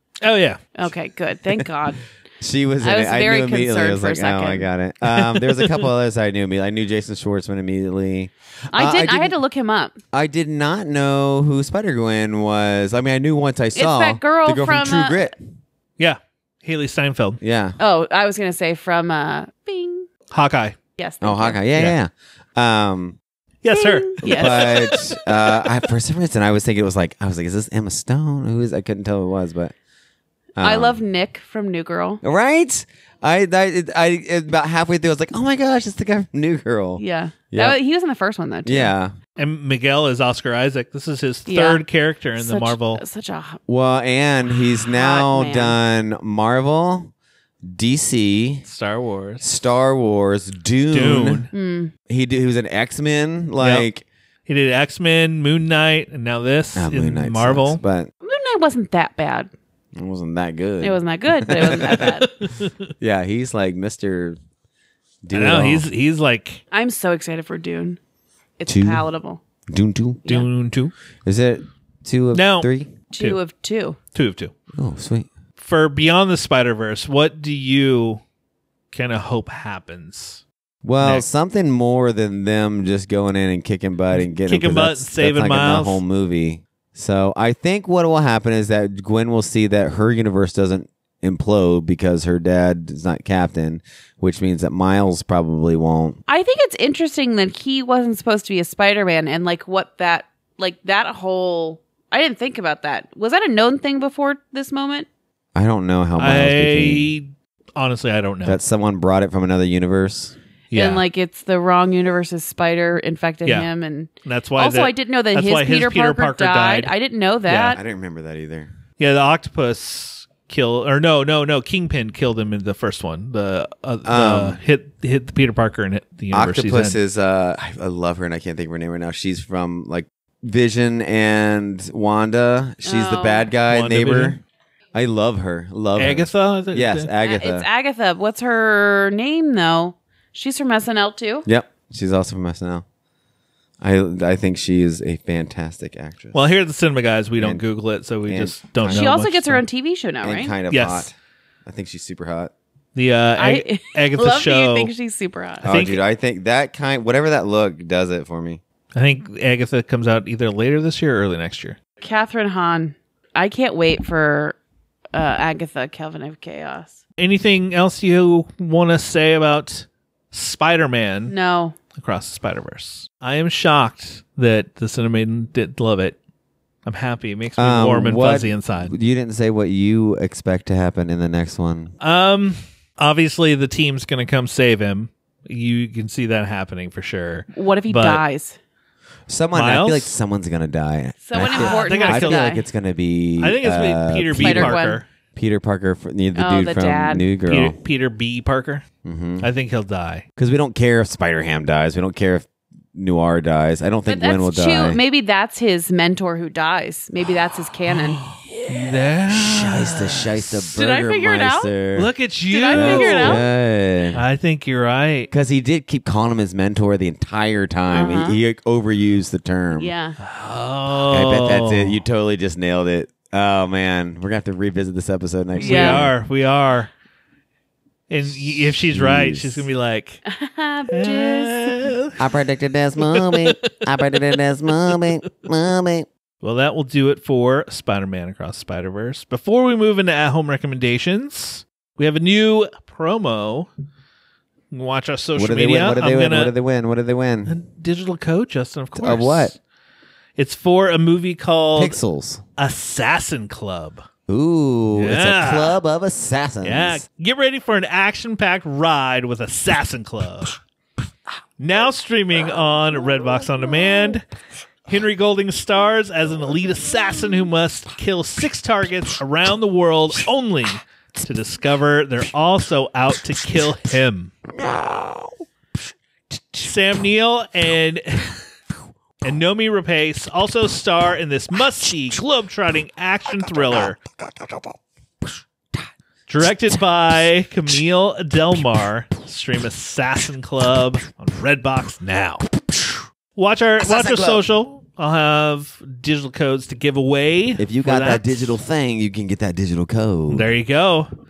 Oh yeah, Okay, good. Thank God. She was. In I was it. I very knew immediately. I concerned was for a like, "Oh, I second." got it." Um, there was a couple others I knew. immediately. I knew Jason Schwartzman immediately. I Uh, didn't, I had to look him up. I did not know who Spider Gwen was. I mean, I knew once I saw that girl the girl from, from, True uh, Grit. yeah. Haley Steinfeld, Yeah. Oh, I was gonna say from uh, Bing. Hawkeye. Yes. Oh, thank you. Hawkeye. Yeah, yeah. yeah. Um, Yes, her. Yes. but uh, I, for some reason, I was thinking it was like I was like, "Is this Emma Stone?" Who is? I couldn't tell who it was, but I um, love Nick from New Girl. Right? I, I, I about halfway through, I was like, "Oh my gosh, it's the guy from New Girl." Yeah. Oh. Yeah. That was- he was in the first one though. Too. Yeah. And Miguel is Oscar Isaac. This is his Yeah. third character in the Such- Marvel. Such a hot- Well, and he's Hot now man. done Marvel, DC, Star Wars. Star Wars, Dune. Dune. mm. He did, he was an X Men, like He did X Men, Moon Knight, and now this Ah, in Moon Knight Marvel. sucks, but Moon Knight wasn't that bad. it wasn't that good. It wasn't that good, but it wasn't that bad. Yeah, he's like Mister. I Dune. know he's he's like I'm so excited for Dune. It's Two. palatable. Dune two. Dune two, Is it two of No. three? Two, Two. of two. two of two. Oh, sweet. For Beyond the Spider Verse, what do you kind of hope happens? Well, Next. something more than them just going in and kicking butt and getting Kicking 'cause butt, that's- that's saving not gonna be miles. The whole movie. So I think what will happen is that Gwen will see that her universe doesn't implode because her dad is not captain, which means that Miles probably won't. I think it's interesting that he wasn't supposed to be a Spider-Man and like what that like that whole I didn't think about that. Was that a known thing before this moment? I don't know how Miles became. I honestly I don't know. That someone brought it from another universe. yeah, And like it's the wrong universe's spider infected Yeah. him and And that's why. also the- I didn't know that that's his why Peter, Parker, died. I didn't know that. I didn't remember that either. yeah, the octopus kill or no no no Kingpin killed him in the first one. The, uh, the Um, hit hit the Peter Parker and hit the universe he's Octopus in. is uh I, I love her and I can't think of her name right now. She's from like Vision and Wanda. She's the Oh. bad guy Wanda neighbor. Vision? I love her. Love her. Agatha. I think- Yes, yeah. Agatha. Uh, It's Agatha. What's her name though? She's from SNL too. yep. She's also from SNL. I I think she is a fantastic actress. well, here at the cinema guys, we don't And- Google it, so we and- just don't. know She also much. gets her own TV show now, and right? kind of Yes. hot. I think she's super hot. the uh, Ag- Agatha love that show. you think she's super hot. Oh think- dude, I think that kind whatever that look does it for me. I think Agatha comes out either later this year or early next year. Catherine Hahn. I can't wait for uh, Agatha Kelvin of Chaos. Anything else you want to say about Spider-Man No, across the Spider-Verse? I am shocked that the Cinemaiden did love it. I'm happy. It makes me Um, warm and what- fuzzy inside. You didn't say what you expect to happen in the next one. Um, obviously the team's gonna come save him. You can see that happening for sure. what if he But- dies? Someone I Miles? feel like somenene's gonna die. Someone I feel- important I has I to feel think die. like it's gonna be. I think it's uh, Peter B. Peter Parker. Peter Parker, fr- the Oh, dude the from dad. New Peter, Girl. Peter B. Parker. Because I think he'll die. we don't care if Spider Ham dies. We don't care if Noir dies. I don't but think Gwen will that's die. too. Maybe that's his mentor who dies. Maybe that's his canon. Shysta, Shysta, Did I figure it out? Burgermeister. Look at you. Did I figure it out? Yeah. I think you're right. Because he did keep calling him his mentor the entire time. Uh-huh. He, he like, overused the term. yeah. Oh, I bet that's it. You totally just nailed it. Oh man, we're gonna have to revisit this episode next Oh, we Yeah. week. are. We are. And y- if she's right, Jeez. she's gonna be like, Just- "Eh." I predicted this movie. I predicted this movie. Movie. well, that will do it for Spider-Man Across Spider-Verse. Before we move into at-home recommendations, we have a new promo. Watch our social What do they media. win? What do they I'm win? gonna- What do they win? What do they A win? digital code, Justin, of course. Of what? It's for a movie called Pixels. Assassin Club. Ooh, Yeah. it's a club of assassins. Yeah. Get ready for an action packed ride with Assassin Club. now streaming on Redbox On Demand. Henry Golding stars as an elite assassin who must kill six targets around the world only to discover they're also out to kill him. Sam Neill and and Nomi Rapace also star in this must-see globe-trotting action thriller directed by Camille Delmar. Stream Assassin Club on Redbox now. Watch our watch our social. I'll have digital codes to give away. If you for got that. digital thing, you can get that digital code. there you go. All